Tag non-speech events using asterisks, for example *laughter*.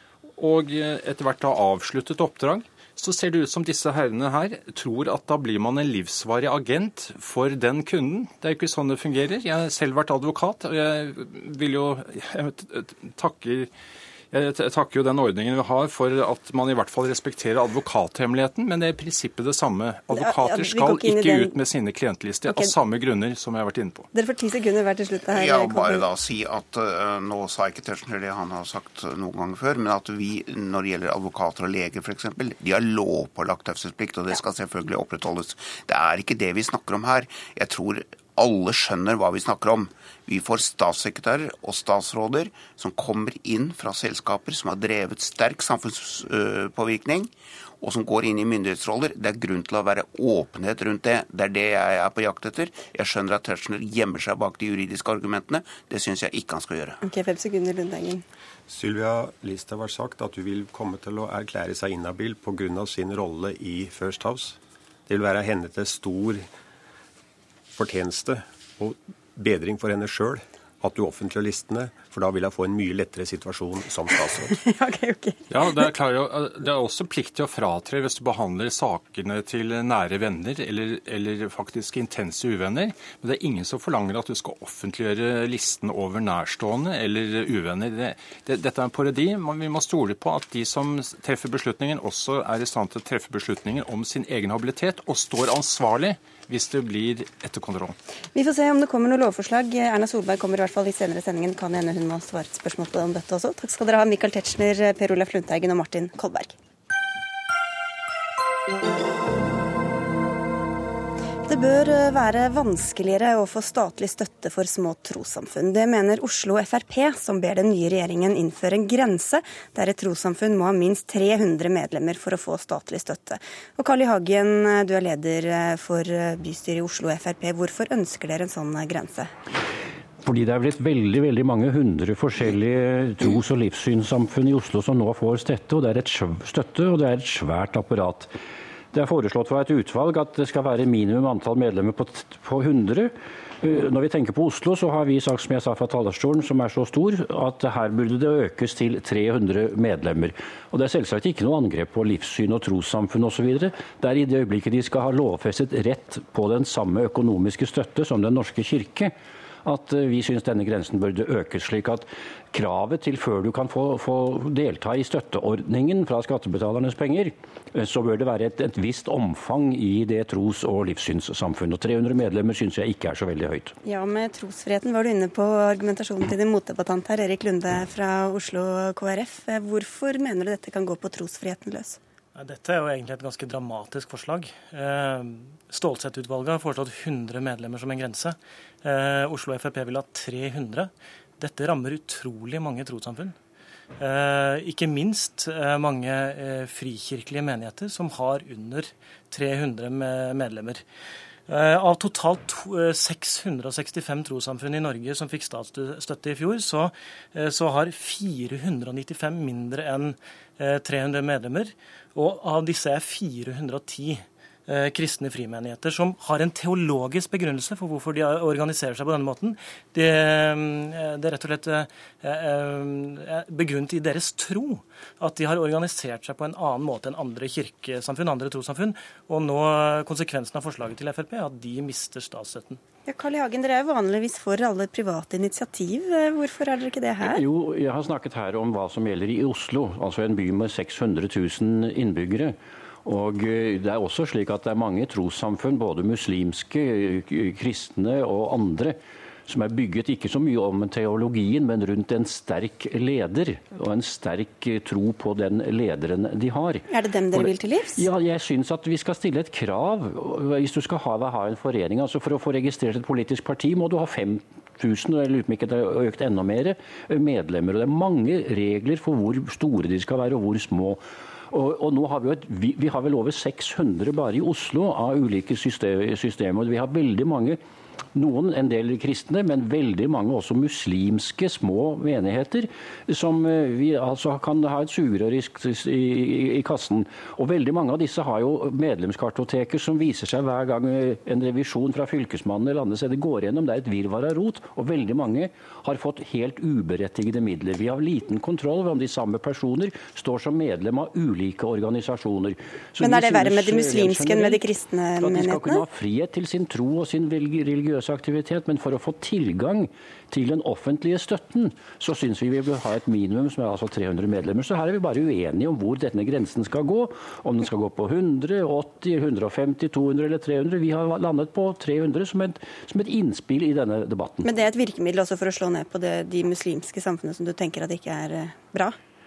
og etter hvert har avsluttet oppdrag så ser det ut som disse herrene her tror at da blir man en livsvarig agent for den kunden. Det er jo ikke sånn det fungerer. Jeg har selv vært advokat, og jeg vil jo jeg takker Jeg takker jo den ordningen vi har for at man i hvert fall respekterer advokathemmeligheten, men det er i prinsippet det samme. Advokater skal ikke ut med sine klientlister okay. av samme grunner som jeg har vært inne på. Dere får ti sekunder hver til slutt. her. Ja, bare da si at uh, Nå sa ikke Tetzschner det han har sagt noen ganger før, men at vi, når det gjelder advokater og leger f.eks., de har lovpålagt taushetsplikt, og det skal selvfølgelig opprettholdes. Det er ikke det vi snakker om her. Jeg tror alle skjønner hva vi snakker om. Vi får statssekretærer og statsråder som kommer inn fra selskaper som har drevet sterk samfunnspåvirkning, og som går inn i myndighetsroller. Det er grunn til å være åpenhet rundt det. Det er det jeg er på jakt etter. Jeg skjønner at Tetzschner gjemmer seg bak de juridiske argumentene. Det syns jeg ikke han skal gjøre. Ok, fem sekunder, Lundhengen. Sylvia Listhaug har sagt at hun vil komme til å erklære seg inhabil pga. sin rolle i First House. Det vil være henne til stor fortjeneste og bedring for henne sjøl at du offentliggjør listene, for da vil jeg få en mye lettere situasjon som statsråd. *laughs* okay, okay. Ja, det er, klar, det er, også plikt til å fratre hvis du behandler sakene til nære venner eller, eller, faktisk intense uvenner. Men det er ingen som forlanger at du skal offentliggjøre listen over nærstående eller uvenner. Det, det, dette er en parodi. Vi må stole på at de som treffer beslutningen, også er i stand til å treffe beslutningen om sin egen habilitet og står ansvarlig hvis det blir etterkontroll. Vi får se om det kommer noe lovforslag. Erna Solberg kommer i hvert fall i senere sendingen. Kan hende hun må svare et spørsmål på om dette også. Takk skal dere ha, Michael Tetzschner, Per Olaf Lundteigen og Martin Kolberg. Det bør eh, være vanskeligere å få statlig støtte for små trossamfunn. Det mener Oslo Frp, som ber den nye regjeringen innføre en grense der et trossamfunn må ha minst 300 medlemmer for å få statlig støtte. Og Carl I. Hagen, eh, du er leder eh, for bystyret i Oslo Frp. Hvorfor ønsker dere en sånn grense? Fordi det er blitt veldig veldig mange hundre forskjellige tros- og livssynssamfunn i Oslo som nå får støtte, og det er et, støtte, og det er et svært apparat. Det er foreslått fra et utvalg at det skal være minimum antall medlemmer på, på 100. Eh, når vi tenker på Oslo, så har vi sagt som jeg sa fra talerstolen, som er så stor, at her burde det økes til 300 medlemmer. Og Det er selvsagt ikke noe angrep på livssyn og trossamfunn osv. Det er i det øyeblikket de skal ha lovfestet rett på den samme økonomiske støtte som Den norske kirke at eh, vi syns denne grensen burde økes. slik at kravet til før du kan få, få delta i støtteordningen fra skattebetalernes penger, eh, så bør det være et, et visst omfang i det tros- og livssynssamfunnet. Og 300 medlemmer syns jeg ikke er så veldig høyt. Ja, Med trosfriheten var du inne på argumentasjonen til din motdebattant her, Erik Lunde fra Oslo KrF. Eh, hvorfor mener du dette kan gå på trosfriheten løs? Dette er jo egentlig et ganske dramatisk forslag. Eh, Stålsett-utvalget har foreslått 100 medlemmer som en grense. Eh, Oslo Frp vil ha 300. Dette rammer utrolig mange trossamfunn. Eh, ikke minst mange frikirkelige menigheter som har under 300 medlemmer. Av totalt 665 trossamfunn i Norge som fikk statsstøtte i fjor, så, så har 495 mindre enn 300 medlemmer. Og av disse er 410 eh, kristne frimenigheter som har en teologisk begrunnelse for hvorfor de organiserer seg på denne måten. Det, eh, det er rett og slett eh, eh, begrunnet i deres tro at de har organisert seg på en annen måte enn andre kirkesamfunn, andre trossamfunn. Og nå konsekvensen av forslaget til Frp er at de mister statsstøtten. Ja, Karl Hagen, Dere er vanligvis for alle private initiativ. Hvorfor er dere ikke det her? Jo, Jeg har snakket her om hva som gjelder i Oslo, altså en by med 600 000 innbyggere. Og eh, Det er også slik at det er mange trossamfunn, både muslimske, kristne og andre, som er bygget ikke så mye om teologien, men rundt en sterk leder og en sterk eh, tro på den lederen de har. Er det dem dere vil til livs? Ja, jeg syns at vi skal stille et krav. Hvis du skal ha, ha en forening, altså For å få registrert et politisk parti må du ha 5000, og jeg lurer på om ikke det har økt enda mer, eh, medlemmer. og Det er mange regler for hvor store de skal være og hvor små. Og, og, nå har vi, et, vi, vi, har vel over 600 bare i Oslo av ulike systemer. Vi har veldig mange noen, en del kristne, men veldig mange også muslimske små menigheter, som eh, vi altså kan ha et sugerør i, i, i, kassen. Og veldig mange av disse har jo medlemskartoteker som viser seg hver gang eh, en revisjon fra Fylkesmannen eller andre steder går gjennom. Det er et virvar av rot, og veldig mange har fått helt uberettigede midler. Vi har liten kontroll over om de samme personer står som medlem av ulike organisasjoner. Så men er det verre med de muslimske enn med de kristne menighetene? At de skal kunne ha frihet til sin tro og sin religiøse aktivitet, men for å få tilgang til den offentlige støtten, så syns vi vi bør ha et minimum som er altså 300 medlemmer. Så her er vi bare uenige om hvor denne grensen skal gå. Om den skal gå på 100, 80, 150, 200 eller 300. Vi har landet på 300 som et, som et innspill i denne debatten. Men det er et virkemiddel også for å slå ned på det, de muslimske samfunnene som du tenker at ikke er eh, bra?